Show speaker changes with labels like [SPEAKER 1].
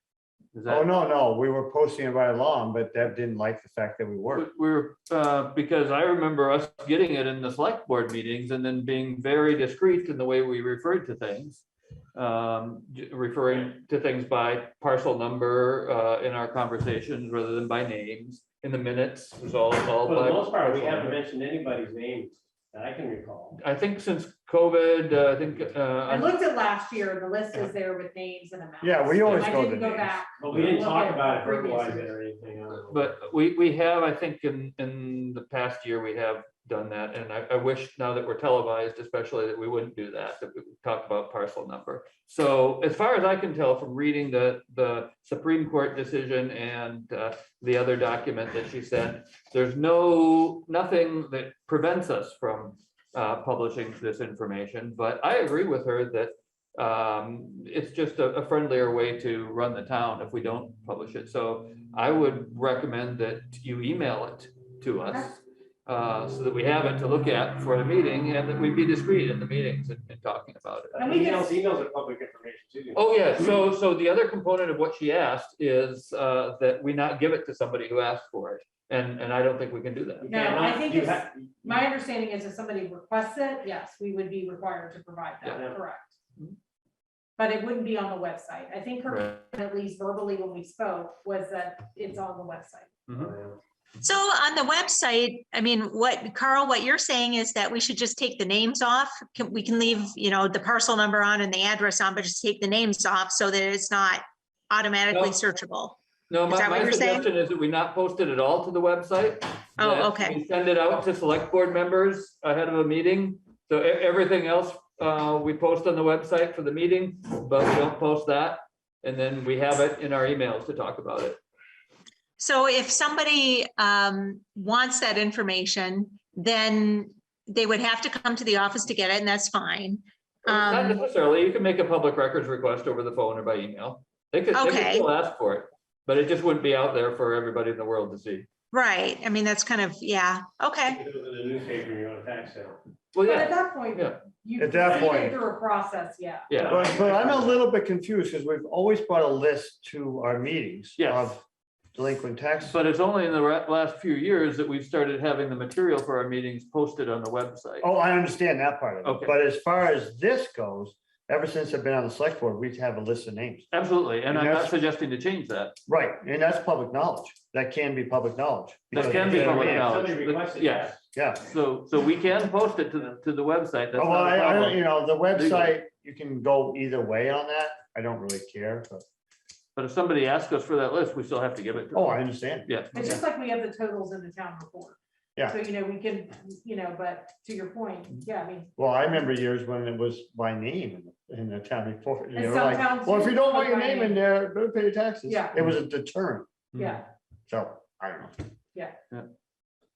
[SPEAKER 1] Is
[SPEAKER 2] Oh,
[SPEAKER 1] that,
[SPEAKER 2] no, no, we were posting it right along, but Deb didn't like the fact that we were.
[SPEAKER 1] we- we're, uh, because I remember us getting it in the select board meetings and then being very discreet in the way we referred to things. Um, j- referring to things by parcel number, uh, in our conversations rather than by names in the minutes, it was all, all.
[SPEAKER 3] For
[SPEAKER 1] by
[SPEAKER 3] the most part, we
[SPEAKER 1] parcel
[SPEAKER 3] haven't
[SPEAKER 1] number.
[SPEAKER 3] mentioned anybody's name that I can recall.
[SPEAKER 1] I think since COVID, uh, I think, uh,
[SPEAKER 4] I
[SPEAKER 1] on-
[SPEAKER 4] looked at last year, and the list is there with names and amounts.
[SPEAKER 2] Yeah, we always
[SPEAKER 4] I
[SPEAKER 2] go to
[SPEAKER 4] didn't go
[SPEAKER 2] names.
[SPEAKER 4] back.
[SPEAKER 3] But we didn't talk about it,
[SPEAKER 4] Previous
[SPEAKER 3] verbalize it
[SPEAKER 4] years.
[SPEAKER 3] or anything. I don't know.
[SPEAKER 1] but we, we have, I think in, in the past year, we have done that. And I, I wish now that we're televised especially that we wouldn't do that, that we would talk about parcel number. So as far as I can tell from reading the, the Supreme Court decision and uh, the other document that she sent, there's no, nothing that prevents us from uh, publishing this information. But I agree with her that um, it's just a a friendlier way to run the town if we don't publish it. So I would recommend that you email it to us uh, so that we have it to look at for the meeting and that we be discreet in the meetings and and talking about it.
[SPEAKER 3] Uh,
[SPEAKER 4] and we can-
[SPEAKER 3] Emails, emails are public information too.
[SPEAKER 1] Oh, yeah, so, so the other component of what she asked is uh, that we not give it to somebody who asked for it. And, and I don't think we can do that.
[SPEAKER 3] You
[SPEAKER 4] No, I
[SPEAKER 3] cannot-
[SPEAKER 4] think
[SPEAKER 3] you
[SPEAKER 4] it's-
[SPEAKER 3] ha-
[SPEAKER 4] My understanding is if somebody requests it, yes, we would be required to provide that,
[SPEAKER 3] Yeah.
[SPEAKER 4] correct?
[SPEAKER 1] Mhm.
[SPEAKER 4] But it wouldn't be on the website. I think her,
[SPEAKER 1] Right.
[SPEAKER 4] at least verbally when we spoke, was that it's on the website.
[SPEAKER 5] So on the website, I mean, what Carl, what you're saying is that we should just take the names off. Can- We can leave, you know, the parcel number on and the address on, but just take the names off so that it's not automatically
[SPEAKER 1] No.
[SPEAKER 5] searchable.
[SPEAKER 1] No,
[SPEAKER 5] Is
[SPEAKER 1] my,
[SPEAKER 5] that what
[SPEAKER 1] my
[SPEAKER 5] you're saying?
[SPEAKER 1] suggestion is that we not post it at all to the website.
[SPEAKER 5] Oh,
[SPEAKER 1] that
[SPEAKER 5] okay.
[SPEAKER 1] we Send it out to select board members ahead of a meeting. So e- everything else, uh, we post on the website for the meeting, but we don't post that. And then we have it in our emails to talk about it.
[SPEAKER 5] So if somebody um, wants that information, then they would have to come to the office to get it and that's fine.
[SPEAKER 1] Not
[SPEAKER 5] Um,
[SPEAKER 1] necessarily, you can make a public records request over the phone or by email. They could, they could
[SPEAKER 5] Okay.
[SPEAKER 1] still ask for it, but it just wouldn't be out there for everybody in the world to see.
[SPEAKER 5] Right. I mean, that's kind of, yeah, okay.
[SPEAKER 3] If it was in the newspaper, you're on tax sale.
[SPEAKER 1] Well,
[SPEAKER 4] But at
[SPEAKER 1] yeah,
[SPEAKER 4] that point,
[SPEAKER 1] yeah.
[SPEAKER 4] you.
[SPEAKER 2] At that
[SPEAKER 4] you get
[SPEAKER 2] point-
[SPEAKER 4] Through a process, yeah.
[SPEAKER 1] yeah.
[SPEAKER 2] But, but I'm a little bit confused because we've always brought a list to our meetings
[SPEAKER 1] Yes.
[SPEAKER 2] of delinquent taxes.
[SPEAKER 1] But it's only in the ra- last few years that we've started having the material for our meetings posted on the website.
[SPEAKER 2] Oh, I understand that part of
[SPEAKER 1] Okay.
[SPEAKER 2] it. But as far as this goes, ever since I've been on the select board, we have a list of names.
[SPEAKER 1] Absolutely, and
[SPEAKER 2] And
[SPEAKER 1] I'm
[SPEAKER 2] that's-
[SPEAKER 1] not suggesting to change that.
[SPEAKER 2] Right, and that's public knowledge. That can be public knowledge.
[SPEAKER 1] That can be
[SPEAKER 2] because-
[SPEAKER 1] public
[SPEAKER 2] Yeah.
[SPEAKER 1] knowledge.
[SPEAKER 3] Somebody requested
[SPEAKER 1] Yeah.
[SPEAKER 3] that.
[SPEAKER 2] Yeah.
[SPEAKER 1] So, so we can post it to the, to the website. That's
[SPEAKER 2] Oh, Well,
[SPEAKER 1] not
[SPEAKER 2] I,
[SPEAKER 1] a
[SPEAKER 2] I don't, you
[SPEAKER 1] problem.
[SPEAKER 2] know, the
[SPEAKER 1] Legally.
[SPEAKER 2] website, you can go either way on that. I don't really care. but-
[SPEAKER 1] But if somebody asks us for that list, we still have to give it. to
[SPEAKER 2] Oh,
[SPEAKER 1] them.
[SPEAKER 2] I understand.
[SPEAKER 1] Yeah.
[SPEAKER 4] It's just like we have the totals in the town report.
[SPEAKER 2] Yeah.
[SPEAKER 4] So, you know, we can, you know, but to your point, yeah, I mean,
[SPEAKER 2] Well, I remember years when it was by name in the in the town report. and
[SPEAKER 4] And
[SPEAKER 2] they were like,
[SPEAKER 4] sometimes
[SPEAKER 2] Well, if you don't want your
[SPEAKER 4] by
[SPEAKER 2] name in
[SPEAKER 4] name.
[SPEAKER 2] there, better pay your taxes.
[SPEAKER 4] Yeah.
[SPEAKER 1] Mm-hmm.
[SPEAKER 2] It was a deterrent.
[SPEAKER 4] yeah,
[SPEAKER 2] So I don't know.
[SPEAKER 4] Yeah.
[SPEAKER 1] Yeah.